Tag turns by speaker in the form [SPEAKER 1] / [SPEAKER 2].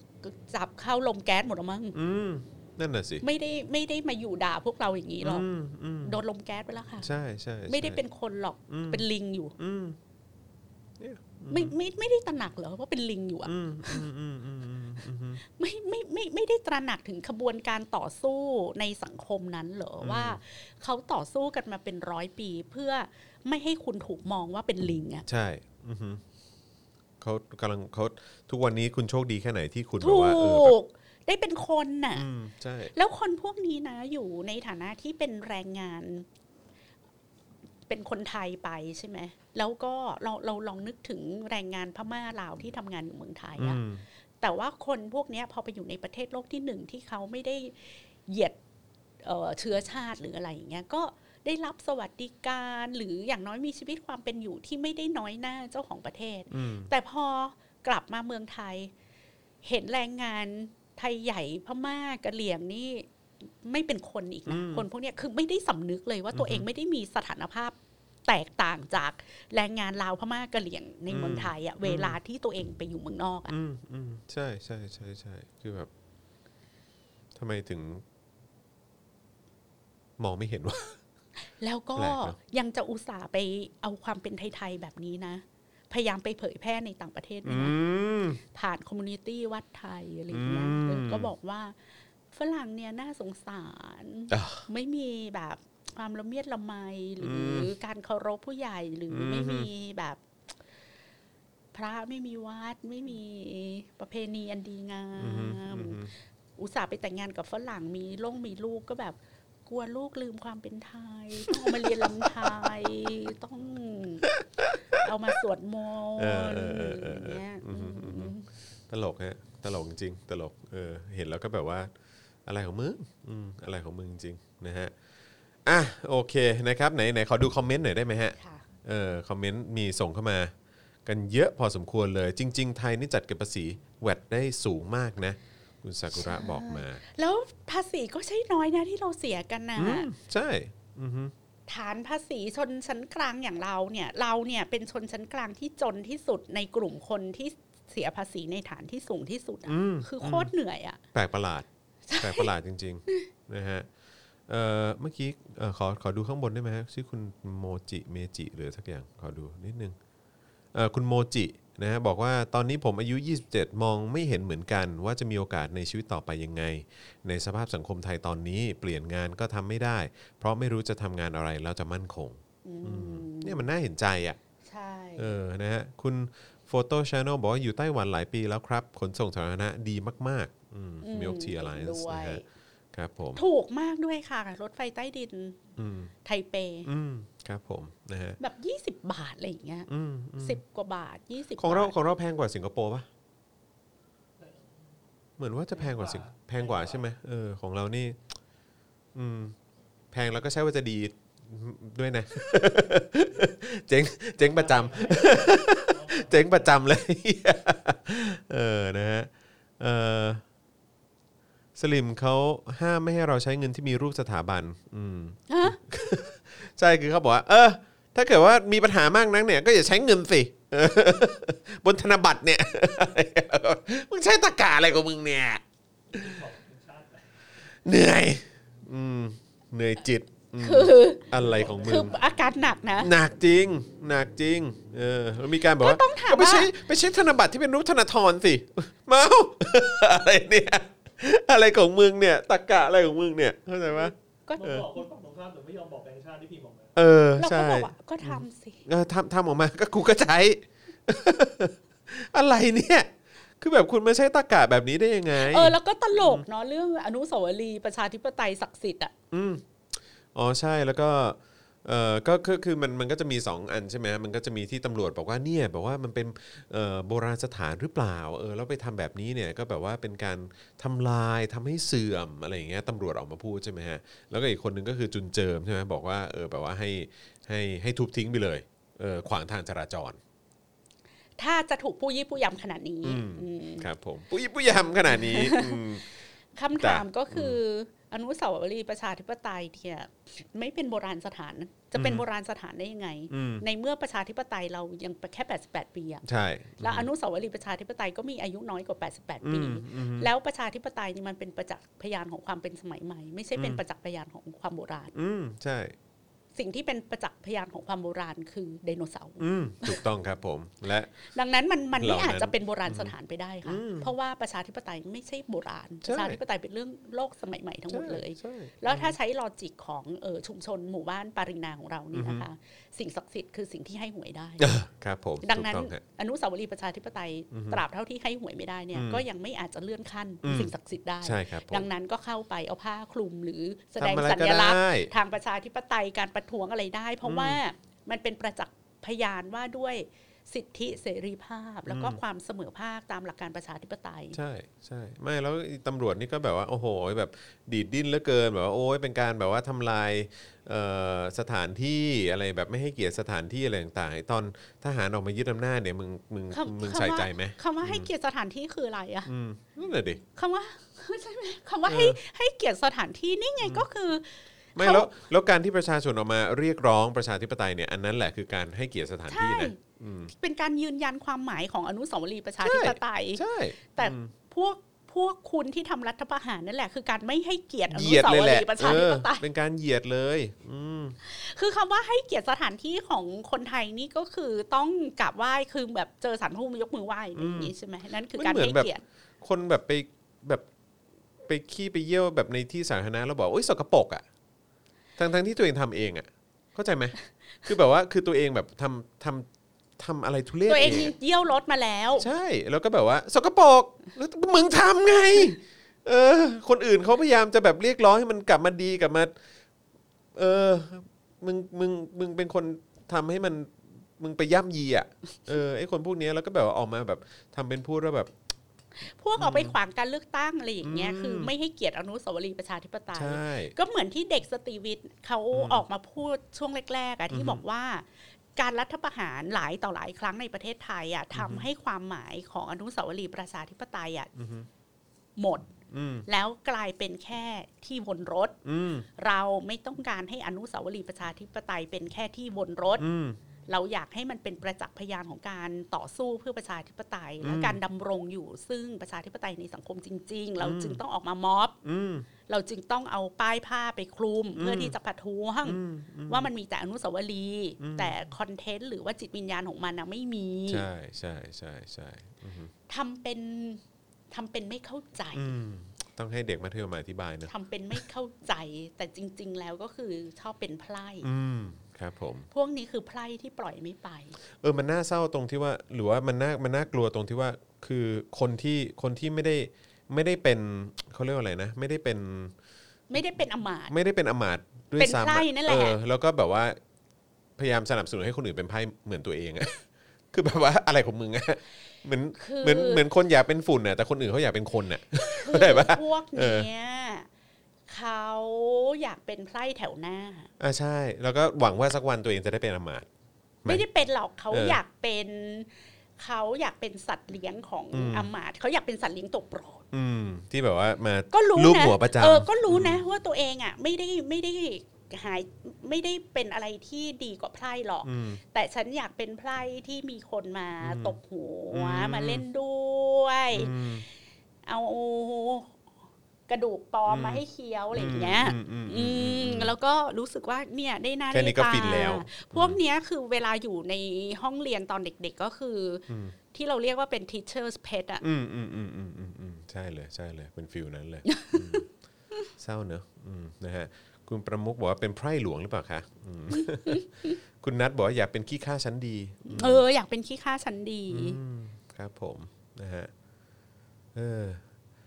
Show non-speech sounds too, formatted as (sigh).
[SPEAKER 1] ก็จับเข้าลมแก๊สหมดแล้วมั้ง
[SPEAKER 2] อืมนั่นน่ะสิ
[SPEAKER 1] ไม่ได้ไม่ได้มาอยู่ด่าพวกเราอย่างนี้หรอก
[SPEAKER 2] อืมอืม
[SPEAKER 1] โดนลมแก๊สไปแล้วค่ะ
[SPEAKER 2] ใช่ใช่ใช่
[SPEAKER 1] ไม่ได้เป็นคนหรอก
[SPEAKER 2] อืม
[SPEAKER 1] เป็นลิงอยู่
[SPEAKER 2] อืมเนี่ย
[SPEAKER 1] ไม่ไม่ไม่ได้ตระหนักเหรอว่าเป็นลิงอยู่อะ
[SPEAKER 2] อืมอืมอืมอืมอืมอืม
[SPEAKER 1] ไม่ไม่ไม่ไม่ได้ตระหนักถึงขบวนการต่อสู้ในสังคมนั้นเหรออ
[SPEAKER 2] ม
[SPEAKER 1] ว่าเขาต่อสู้กันมาเป็นร้อยปี เพื่อไม่ให้คุณถูกมองว่าเป็นลิงอะ
[SPEAKER 2] ใช่อือฮึเขากำลังเขาทุกวันนี้คุณโชคดีแค่ไหนที่คุณแบบว่าเออแบ
[SPEAKER 1] ถู
[SPEAKER 2] บ
[SPEAKER 1] กได้เป็นคนน่ะ
[SPEAKER 2] อืมใช่
[SPEAKER 1] แล้วคนพวกนี้นะอยู่ในฐานะที่เป็นแรงงาน เป็นคนไทยไปใช่ไหมแล้วก็เราเราลองนึกถึงแรงงานพม่าลาวที่ทำงานอยู่เมืองไทย
[SPEAKER 2] อื
[SPEAKER 1] อะ
[SPEAKER 2] ม
[SPEAKER 1] แต่ว่าคนพวกเนี้ยพอไปอยู่ในประเทศโลกที่หนึ่งที่เขาไม่ได้เหยียดเอ่อเชื้อชาติหรืออะไรอย่างเงี้ยก็ได้รับสวัสดิการหรืออย่างน้อยมีชีวิตความเป็นอยู่ที่ไม่ได้น้อยหน้าเจ้าของประเทศ
[SPEAKER 2] อืม
[SPEAKER 1] แต่พอกลับมาเมืองไทย เห็นแรงงานไทยใหญ่พม่ากะเหลี่ยงนี่ไม่เป็นคนอีกนะคนพวกเนี้ยคือไม่ได้สำนึกเลยว่าตัวเองไม่ได้มีสถานภาพแตกต่างจากแรงงานลาวพม่ากะเหลี่ยงในเมืองไทยอะเวลาที่ตัวเองไปอยู่เมืองนอกอะ
[SPEAKER 2] อืมอืมใช่ใช่ใช่ใช่คือแบบทำไมถึง มองไม่เห็นวะ
[SPEAKER 1] แล้วก็
[SPEAKER 2] แปลกเนอะ
[SPEAKER 1] ยังจะอุตส่าห์ไปเอาความเป็นไทยๆแบบนี้นะ พยายามไปเผยแพร่ในต่างประเทศด้
[SPEAKER 2] อื
[SPEAKER 1] วยนะ
[SPEAKER 2] ม
[SPEAKER 1] ผ่านคอมมูนิตี้วัดไทยอะไรอย่างเงี้ย
[SPEAKER 2] อืม
[SPEAKER 1] เออก็บอกว่าฝรั่งเนี่ยน่าสงสาร
[SPEAKER 2] อ่ะ
[SPEAKER 1] ไม่มีแบบความละเมียดละไมหรืออ
[SPEAKER 2] ม
[SPEAKER 1] การเคารพผู้ใหญ่หรืออ
[SPEAKER 2] ม
[SPEAKER 1] ไม่มีแบบ พระไม่มีวัด ไม่มีประเพณีอันดีงา
[SPEAKER 2] อืม
[SPEAKER 1] ม
[SPEAKER 2] อืม
[SPEAKER 1] อุตส่าห์ไปแต่งงานกับฝรั่งมีล่งมีลูกก็แบบ กลัวลูกลืมความเป็นไทย ต้องเอามาเรียนลำไทย ต้อง เอามาสวดมน
[SPEAKER 2] เออ
[SPEAKER 1] ต์
[SPEAKER 2] เออเออเออ
[SPEAKER 1] อย่างเงี้ย
[SPEAKER 2] อืมอืมอืม
[SPEAKER 1] อืม
[SPEAKER 2] ตลกฮะตลกจริงตลกเออเห็นแล้วก็แบบว่า อะไรของมึงอืมอะไรของมึงจริงนะฮะอ่ะโอเคนะครับไหนไหนขอดูคอมเมนต์หน่อยได้ไหมฮะ
[SPEAKER 1] ค่ะ
[SPEAKER 2] เออคอมเมนต์มีส่งเข้ามา กันเยอะพอสมควรเลย จริง ๆ ไทยนี่จัดเก็บภาษีแวดได้สูงมากนะ คุณซากุระบอกมา
[SPEAKER 1] แล้วภาษีก็ใช่น้อยนะที่เราเสียกันนะ
[SPEAKER 2] อืมใช่อือฮึ
[SPEAKER 1] ฐานภาษีชนชั้นกลางอย่างเราเนี่ย เราเนี่ยเป็นชนชั้นกลางที่จนที่สุดในกลุ่มคนที่เสียภาษีในฐานที่สูงที่สุดอะ
[SPEAKER 2] อืม
[SPEAKER 1] คือโคตรเหนื่อยอะ
[SPEAKER 2] แปลกประหลาดแปลกประหลาดจริงๆ (laughs) นะฮะเอ่อเมื่อกี้เอ่อขอขอดูข้างบนได้ไหมฮะชื่อคุณโมจิเมจิหรือสักอย่างขอดูนิดนึงเอ่อคุณโมจินะฮะบอกว่าตอนนี้ผมอายุ 27 มองไม่เห็นเหมือนกัน ว่าจะมีโอกาสในชีวิตต่อไปยังไง ในสภาพสังคมไทยตอนนี้เปลี่ยนงานก็ทำไม่ได้ เพราะไม่รู้จะทำงานอะไรแล้วจะมั่นคง
[SPEAKER 1] อืม
[SPEAKER 2] เนี่ยมันน่าเห็นใจอ่ะ
[SPEAKER 1] ใช่
[SPEAKER 2] เออ นะฮะ คุณโฟโต้ชาน l บอกว่าอยู่ไต้หวันหลายปีแล้วครับ ขนส่งสาธารณะดีมากๆอืมมิลทีอ l ไ i
[SPEAKER 1] เห็
[SPEAKER 2] a
[SPEAKER 1] น
[SPEAKER 2] n
[SPEAKER 1] ด้
[SPEAKER 2] c e
[SPEAKER 1] วย
[SPEAKER 2] นะฮะ ครับผม
[SPEAKER 1] ถูกมากด้วยค่ะ รถไฟใต้ดิน
[SPEAKER 2] อืม
[SPEAKER 1] ไทเป
[SPEAKER 2] อืม ครับผม นะฮะ
[SPEAKER 1] แบบ 20 บาท อะไรอย่างเงี้ย
[SPEAKER 2] อืมอืม
[SPEAKER 1] สิบกว่าบาท 20
[SPEAKER 2] ของเรา
[SPEAKER 1] บท
[SPEAKER 2] ของเราแพงกว่าสิงคโปร์ปะ เหมือนว่าจะแพงกว่าสิงแพงกว่าใช่ไหมเออของเรานี่ อืม แพงแล้วก็ใช่ว่าจะดีด้วยนะ (laughs) เจ๊งเจ๊งประจำ เจ๊งประจำ (laughs) เลย เออ นะฮะ เออสลิมเขาห้ามไม่ให้เราใช้เงินที่มีรูปสถาบัน อืม
[SPEAKER 1] ฮะ
[SPEAKER 2] ใช่คือเขาบอกว่า เออ ถ้าเกิดว่ามีปัญหามากนักเนี่ย ก็อย่าใช้เงินสิ (laughs) เออบนธนบัตรเนี่ย (laughs) มึงใช้ตะกาอะไรของมึงเนี่ย เหนื่อย อืม เหนื่อยจิตอืม
[SPEAKER 1] คือ
[SPEAKER 2] อะไรของมึง
[SPEAKER 1] คืออาการหนักนะ
[SPEAKER 2] หนักจริง หนักจริง เออแล้วมีการบอกว่า
[SPEAKER 1] ก็ต้องถาม
[SPEAKER 2] ก็ไปใช้
[SPEAKER 1] ว่
[SPEAKER 2] ไปใช้ธนบัตรที่เป็นรูปธนาธรสิ (laughs) เมา อะไรเนี่ย อะไรของมึงเนี่ยตะกะอะไรของมึงเนี่ย เข้าใจปะ
[SPEAKER 1] ก็
[SPEAKER 3] มันบอกคนฝั่งตรงข้ามแต่ไม่ยอมบอกแบงค์ชาติที่พี่บอกมา
[SPEAKER 2] เออ
[SPEAKER 1] เรา
[SPEAKER 2] ใช่
[SPEAKER 1] ก็บอกว่าก็ทำสิ
[SPEAKER 2] เออทำทำออกมา (laughs) ก็กูก็ใช้ อะไรเนี่ย คือแบบคุณมาใช้ตะกะแบบนี้ได้ยังไง
[SPEAKER 1] เออแล้วก็ตลกเนาะเรื่องอนุสาวรีย์ประชาธิปไตยศักดิ์สิทธิ์อ่ะ
[SPEAKER 2] อืมอ๋อใช่แล้วก็เออก็คือคือมันมันก็จะมี 2 อันใช่ไหมมันก็จะมีที่ตำรวจบอกว่าเนี่ยแบบว่ามันเป็นเอ่อโบราณสถานหรือเปล่าเออแล้วไปทำแบบนี้เนี่ยก็แบบว่าเป็นการทำลายทำให้เสื่อมอะไรอย่างเงี้ยตำรวจออกมาพูดใช่ไหมฮะแล้วก็อีกคนนึงก็คือจุนเจิมใช่ไหมบอกว่าเออแบบว่าให้ให้ให้ทุบทิ้งไปเลยเออขวางทางจราจร
[SPEAKER 1] ถ้าจะถูกผู้ยี่ผู้ยำขนาดนี้
[SPEAKER 2] อืม
[SPEAKER 1] อืม
[SPEAKER 2] ครับผมปุยปุยยำขนาดนี้อืม
[SPEAKER 1] คำถามก็คืออนุสาวรีย์ประชาธิปไตยเนี่ยไม่เป็นโบราณสถาน จะเป็น
[SPEAKER 2] อืม
[SPEAKER 1] โบราณสถานได้ยังไง
[SPEAKER 2] อืม
[SPEAKER 1] ในเมื่อประชาธิปไตยเรายังแค่ 88 ปีอะ
[SPEAKER 2] ใช่
[SPEAKER 1] แล้วอนุสาวรีย์ประชาธิปไตยก็มีอายุน้อยกว่า 88 ปี
[SPEAKER 2] อืมอืม
[SPEAKER 1] แล้วประชาธิปไตยนี่มันเป็นประจักษ์พยานของความเป็นสมัยใหม่ ไม่ใช่เป็น
[SPEAKER 2] อืม
[SPEAKER 1] ประจักษ์พยานของความโบราณ
[SPEAKER 2] อืมใช่
[SPEAKER 1] สิ่งที่เป็นประจักษ์พยานของความโบราณคือไดโนเสาร์
[SPEAKER 2] อืมถูกต้องครับผมและ
[SPEAKER 1] ดังนั้นมันมัน
[SPEAKER 2] เห
[SPEAKER 1] ไม่
[SPEAKER 2] ล่านั้น
[SPEAKER 1] อาจจะเป็นโบราณสถานไปได้ค่ะ
[SPEAKER 2] อืม
[SPEAKER 1] เพราะว่าประชาธิปไตยไม่ใช่โบราณ
[SPEAKER 2] ใช่
[SPEAKER 1] ประชาธิปไตยเป็นเรื่องโลกสมัยใหม่ทั้งหมดเลย
[SPEAKER 2] ใช่ใช่
[SPEAKER 1] แล้วถ้าใช้ลอจิกของเออชุมชนหมู่บ้านปารินาของเราเนี่ยนะคะ สิ่งศักดิ์สิทธิ์คือสิ่งที่ให้หวยได้
[SPEAKER 2] เออครับผม
[SPEAKER 1] ดังนั้น
[SPEAKER 2] ถูกต้องฮะ
[SPEAKER 1] อนุสาวรีย์ประชาธิปไตย
[SPEAKER 2] อือฮึ
[SPEAKER 1] ตราบเท่าที่ให้หวยไม่ได้เนี่ย
[SPEAKER 2] อืม
[SPEAKER 1] ก็ยังไม่อาจจะเลื่อนขั้น
[SPEAKER 2] อืม
[SPEAKER 1] สิ่งศักดิ์สิทธิ์ได้
[SPEAKER 2] ใช่ครับผม
[SPEAKER 1] ดังนั้นก็เข้าไปเอาผ้าคลุมหรือแสดง
[SPEAKER 2] ทำอะไร
[SPEAKER 1] สัญลักษ
[SPEAKER 2] ก็
[SPEAKER 1] ณ์
[SPEAKER 2] ได้
[SPEAKER 1] ทางประชาธิปไตยการประท้วงอะไรได้ เพราะว่ามันเป็นประจักษ์พยานว่าด้วยสิทธิเสรีภาพ แล้วก็ความเสมอภาคตามหลักการประชาธิปไตย
[SPEAKER 2] ใช่ใช่ไม่แล้วตำรวจนี่ก็แบบว่าโอ้โหแบบดีดดิ้นเหลือเกินแบบว่าโอ้ยเป็นการแบบว่าทำลายเอ่อสถานที่อะไรแบบไม่ให้เกียรติสถานที่อะไรต่างๆไอ้ตอนทหารออกมายึดอำนาจเนี่ยมึงมึง
[SPEAKER 1] คำ
[SPEAKER 2] มึง
[SPEAKER 1] คำ
[SPEAKER 2] ใส่
[SPEAKER 1] ว่า
[SPEAKER 2] ใจไหม
[SPEAKER 1] คำว่าให้เกียรติสถานที่คืออะไรอะ
[SPEAKER 2] อืมนั่นแหละดิ
[SPEAKER 1] คำว่า (laughs) ใช่ไหมคำว่า
[SPEAKER 2] เออ
[SPEAKER 1] ให้ให้เกียรติสถานที่นี่ไงก็คือ
[SPEAKER 2] ไม่
[SPEAKER 1] เขา
[SPEAKER 2] แล้วแล้วการที่ประชาชนออกมาเรียกร้องประชาธิปไตยเนี่ยอันนั้นแหละคือการให้เกียรติสถาน
[SPEAKER 1] ใช่
[SPEAKER 2] ที่นะอืม
[SPEAKER 1] เป็นการยืนยันความหมายของอนุสาวรีย์ประชาธิปไตย
[SPEAKER 2] ใช่
[SPEAKER 1] แต่
[SPEAKER 2] อืม
[SPEAKER 1] พวกพวกคุณที่ทำรัฐประหารนั่นแหละ คือการไม่ให้เกียรติอ
[SPEAKER 2] เห
[SPEAKER 1] นุ
[SPEAKER 2] ยียด
[SPEAKER 1] สา
[SPEAKER 2] เล
[SPEAKER 1] วย
[SPEAKER 2] แหละ
[SPEAKER 1] รีย์ประ
[SPEAKER 2] เอ
[SPEAKER 1] ชาธิ
[SPEAKER 2] อ
[SPEAKER 1] ปไตย
[SPEAKER 2] เป็นการเหยียดเลย อืม
[SPEAKER 1] คือคำว่าให้เกียรติสถานที่ของคนไทยนี่ก็คือต้องกราบไหว้คือแบบเจอสารภูมิยกมือไหว้อะไรอย่างนี้ใช่ไหมนั่นคือการ
[SPEAKER 2] มันเหมือ
[SPEAKER 1] ให้
[SPEAKER 2] นแบบ
[SPEAKER 1] เกียรติ
[SPEAKER 2] คนแบบไปแบบไปขี้ไปเยี่ยวแบบในที่สาธารณะแล้วบอกโอ้ยสกปรกอะ่ะทั้งทั้งที่ตัวเองทำเองอะ่ะ เข้าใจไหม คือแบบว่าคือตัวเองแบบทำทำทำอะไรทุเรศ
[SPEAKER 1] ตัวเอง
[SPEAKER 2] เองอะ
[SPEAKER 1] เยี่ยวรถมาแล้ว
[SPEAKER 2] ใช่ แล้วก็แบบว่า สกปรกแล้วมึงทำไง เออ คนอื่นเขาพยายามจะแบบเรียกร้องให้มันกลับมาดีกลับมา เออ มึงมึงมึงเป็นคนทำให้มันมึงไปย่ำยีอ่ะเออไอคนพวกเนี้ยแล้วก็แบบว่าออกมาแบบทำเป็นพูดแล้วแบบ
[SPEAKER 1] พวกเอาไปขวางการเลือกตั้งอะไรอย่างเงี้ย
[SPEAKER 2] อืม
[SPEAKER 1] คือไม่ให้เกียรติอนุสาวรีย์ประชาธิปไตย
[SPEAKER 2] ใช่
[SPEAKER 1] ก็เหมือนที่เด็กสตรีวิทย์เขาออกมาพูดช่วงแรกๆอะที่บอกว่า การรัฐประหารหลายต่อหลายครั้งในประเทศไทยอะทำให้ความหมายของอนุสาวรีย์ประชาธิปไตยอะ
[SPEAKER 2] อือฮึ
[SPEAKER 1] หมด
[SPEAKER 2] อืม
[SPEAKER 1] แล้วกลายเป็นแค่ที่วนรถ
[SPEAKER 2] อืม
[SPEAKER 1] เราไม่ต้องการให้อนุสาวรีย์ประชาธิปไตยเป็นแค่ที่วนรถ
[SPEAKER 2] อืม
[SPEAKER 1] เราอยากให้มันเป็นประจักษ์พยานของการต่อสู้เพื่อประชาธิปไตย และ
[SPEAKER 2] อืม
[SPEAKER 1] การดำรงอยู่ซึ่งประชาธิปไตยในสังคมจริง ๆ เรา
[SPEAKER 2] อืม
[SPEAKER 1] จึงต้องออกมาม็อบ
[SPEAKER 2] อืม
[SPEAKER 1] เราจึงต้องเอาป้ายผ้าไปคลุม เพื่อที่จะประท้วง
[SPEAKER 2] อืมอืม
[SPEAKER 1] ว่ามันมีแต่อนุสาวรีย์แต่คอนเทนต์หรือว่าจิตวิญญาณของมันนะไม่มี
[SPEAKER 2] ใช่ใช่ใช่ใช่อือฮึ
[SPEAKER 1] ทำเป็นทำเป็นไม่เข้าใจ
[SPEAKER 2] อืมต้องให้เด็กมัธยมมาอธิบายเนอะ
[SPEAKER 1] ทำเป็นไม่เข้าใจ แต่จริง ๆ แล้วก็คือชอบเป็นไพร่
[SPEAKER 2] อืม ครับผม
[SPEAKER 1] พวกนี้คือไพร่ที่ปล่อยไม่ไป
[SPEAKER 2] เออ มันน่าเศร้าตรงที่ว่า หรือว่ามันน่า มันน่ากลัวตรงที่ว่า คือคนที่ คนที่ไม่ได้ ไม่ได้เป็นเขาเรียกว่าอะไรนะ ไม่ได้เป็น
[SPEAKER 1] ไม่ได้เป็นอำมาตย์
[SPEAKER 2] ไม่ได้เป็นอำมาตย์ด้วย
[SPEAKER 1] เป็น
[SPEAKER 2] ซ้ำ
[SPEAKER 1] ไพร่
[SPEAKER 2] อะ
[SPEAKER 1] นั่นแหละ
[SPEAKER 2] เออ แล้วก็แบบว่า พยายามสนับสนุนให้คนอื่นเป็นไพ่เหมือนตัวเองอะ (laughs) คือแบบว่าอะไรของมึงอะเหมือน
[SPEAKER 1] คือ
[SPEAKER 2] เหมือนเหมือนคนอยากเป็นฝุ่นน่ะแต่คนอื่นเขาอยากเป็นคนน่ะ
[SPEAKER 1] คื
[SPEAKER 2] เข้าใจปะ
[SPEAKER 1] พวก
[SPEAKER 2] เออ
[SPEAKER 1] เนี้ยเขาอยากเป็นไพร่แถวหน้า
[SPEAKER 2] อ่าใช่ แล้วก็หวังว่าสักวันตัวเองจะได้เป็นอำมาตย์
[SPEAKER 1] ไม่ได้เป็นหรอกเขา
[SPEAKER 2] เอออย
[SPEAKER 1] อากเป็นเขาอยากเป็นสัตว์เลี้ยงของ
[SPEAKER 2] อืม
[SPEAKER 1] อำมาตย์เขาอยากเป็นสัตว์เลี้ยงตกโปรด
[SPEAKER 2] อืม ที่แบบว่ามา
[SPEAKER 1] ก็รู้
[SPEAKER 2] รูป
[SPEAKER 1] นะ
[SPEAKER 2] หัวประจำ
[SPEAKER 1] เออ ก็รู้นะว่าตัวเองอ่ะ ไม่ได้ไม่ได้หายไม่ได้เป็นอะไรที่ดีกว่าไพร่หรอก
[SPEAKER 2] อืม
[SPEAKER 1] แต่ฉันอยากเป็นไพร่ที่มีคนมา
[SPEAKER 2] อืม
[SPEAKER 1] ตบหั
[SPEAKER 2] อื
[SPEAKER 1] ว
[SPEAKER 2] ม
[SPEAKER 1] มาเล่นด้วย
[SPEAKER 2] อืม
[SPEAKER 1] เอากระดูกปลอม
[SPEAKER 2] อืม
[SPEAKER 1] มาให้เคี้ยวอะไรอย่างเงี้ย
[SPEAKER 2] มอืม
[SPEAKER 1] อื
[SPEAKER 2] อืมอื
[SPEAKER 1] ม
[SPEAKER 2] ม
[SPEAKER 1] แล้วก็รู้สึกว่าเนี่ยได้หน้า
[SPEAKER 2] แค่นี้ก็
[SPEAKER 1] ได้ตา
[SPEAKER 2] ฟินแล้ว
[SPEAKER 1] พวกเนี้ยคือเวลาอยู่ในห้องเรียนตอนเด็กๆก็คืออ
[SPEAKER 2] ม
[SPEAKER 1] ที่เราเรียกว่าเป็น teacher's pet อะ
[SPEAKER 2] อืมอืมอืมอืมอืมอืมใช่เลยใช่เลยเป็นฟิลนั้นเลยอืมเศร้าเนอะอืมนะฮะคุณประมุกบอกว่าเป็นไพร่หลวงหรือเปล่าคะอืม (laughs) คุณนัทบอกว่าอยากเป็นขี้ข้าชั้นดีอืม
[SPEAKER 1] เอออยากเป็นขี้ข้าชั้นดี
[SPEAKER 2] มครับผมนะฮะเออ